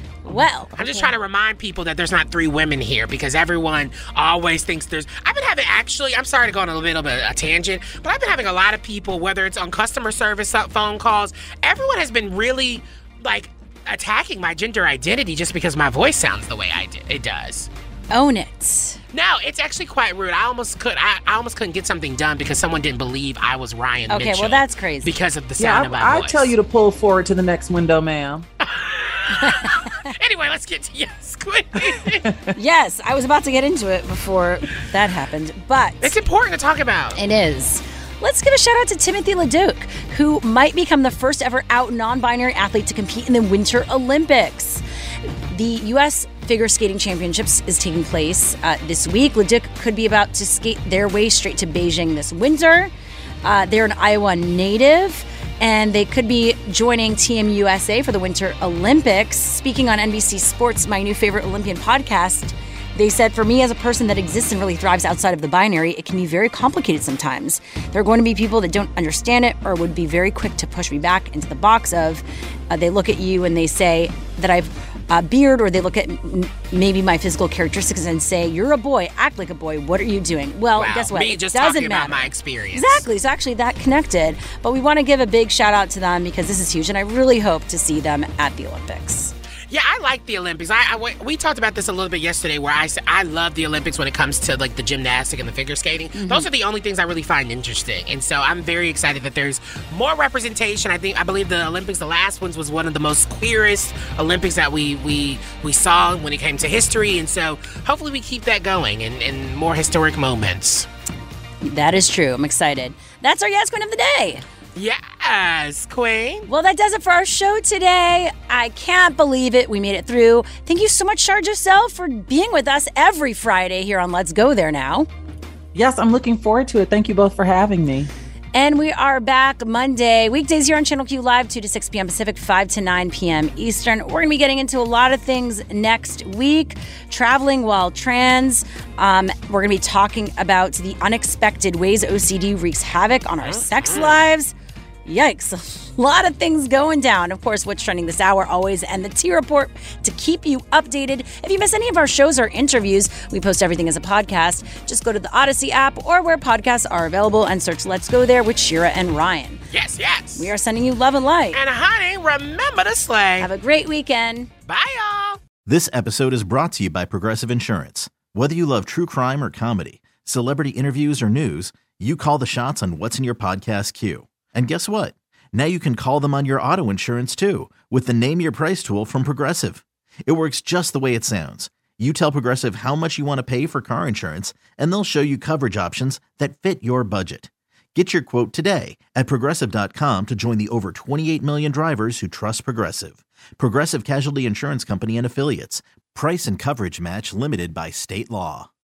Well, I'm just trying to remind people that there's not three women here because everyone always thinks there's. I've been having actually. I'm sorry to go on a little bit of a tangent, but I've been having a lot of people, whether it's on customer service uh, phone calls, everyone has been really like attacking my gender identity just because my voice sounds the way I did. It does. Own it. No, it's actually quite rude. I almost could. I, I almost couldn't get something done because someone didn't believe I was Ryan. Okay, Mitchell well that's crazy. because of the Yeah, sound of my I, I voice. tell you to pull forward to the next window, ma'am. anyway, let's get to yes, Queen. yes, I was about to get into it before that happened, but it's important to talk about. It is. Let's give a shout out to Timothy Leduc, who might become the first ever out non binary athlete to compete in the Winter Olympics. The U.S. Figure Skating Championships is taking place uh, this week. Leduc could be about to skate their way straight to Beijing this winter. Uh, they're an Iowa native, and they could be joining Team USA for the Winter Olympics. Speaking on NBC Sports, my new favorite Olympian podcast, They said, for me as a person that exists and really thrives outside of the binary, it can be very complicated sometimes. There are going to be people that don't understand it or would be very quick to push me back into the box of uh, they look at you and they say that I've a beard or they look at m- maybe my physical characteristics and say, You're a boy, act like a boy, what are you doing? Well, Wow, guess what? me It just doesn't talking matter. about my experience. Exactly. So actually that connected. But we want to give a big shout out to them because this is huge and I really hope to see them at the Olympics. Yeah, I like the Olympics. I, I we- talked about this a little bit yesterday, where I said I love the Olympics when it comes to like the gymnastic and the figure skating. Mm-hmm. Those are the only things I really find interesting, and so I'm very excited that there's more representation. I think I believe the Olympics, the last ones, was one of the most queerest Olympics that we we we saw when it came to history, and so hopefully we keep that going and, and more historic moments. That is true. I'm excited. That's our Yes Queen of the Day. Yes, Queen. Well, that does it for our show today. I can't believe it. We made it through. Thank you so much, Shar Jossell, for being with us every Friday here on Let's Go There Now. Yes, I'm looking forward to it. Thank you both for having me. And we are back Monday, weekdays here on Channel Q Live, 2 to 6 p.m. Pacific, 5 to 9 p.m. Eastern. We're going to be getting into a lot of things next week. Traveling while trans. Um, we're going to be talking about the unexpected ways OCD wreaks havoc on our sex lives. Yikes. A lot of things going down. Of course, what's trending this hour always, and the T Report to keep you updated. If you miss any of our shows or interviews, we post everything as a podcast. Just go to the Audacy app or where podcasts are available and search Let's Go There with Shira and Ryan. Yes, yes. We are sending you love and light. And honey, remember to slay. Have a great weekend. Bye, y'all. This episode is brought to you by Progressive Insurance. Whether you love true crime or comedy, celebrity interviews or news, you call the shots on what's in your podcast queue. And guess what? Now you can call them on your auto insurance too with the Name Your Price tool from Progressive. It works just the way it sounds. You tell Progressive how much you want to pay for car insurance, and they'll show you coverage options that fit your budget. Get your quote today at progressive.com to join the over 28 million drivers who trust Progressive. Progressive Casualty Insurance Company and Affiliates. Price and coverage match limited by state law.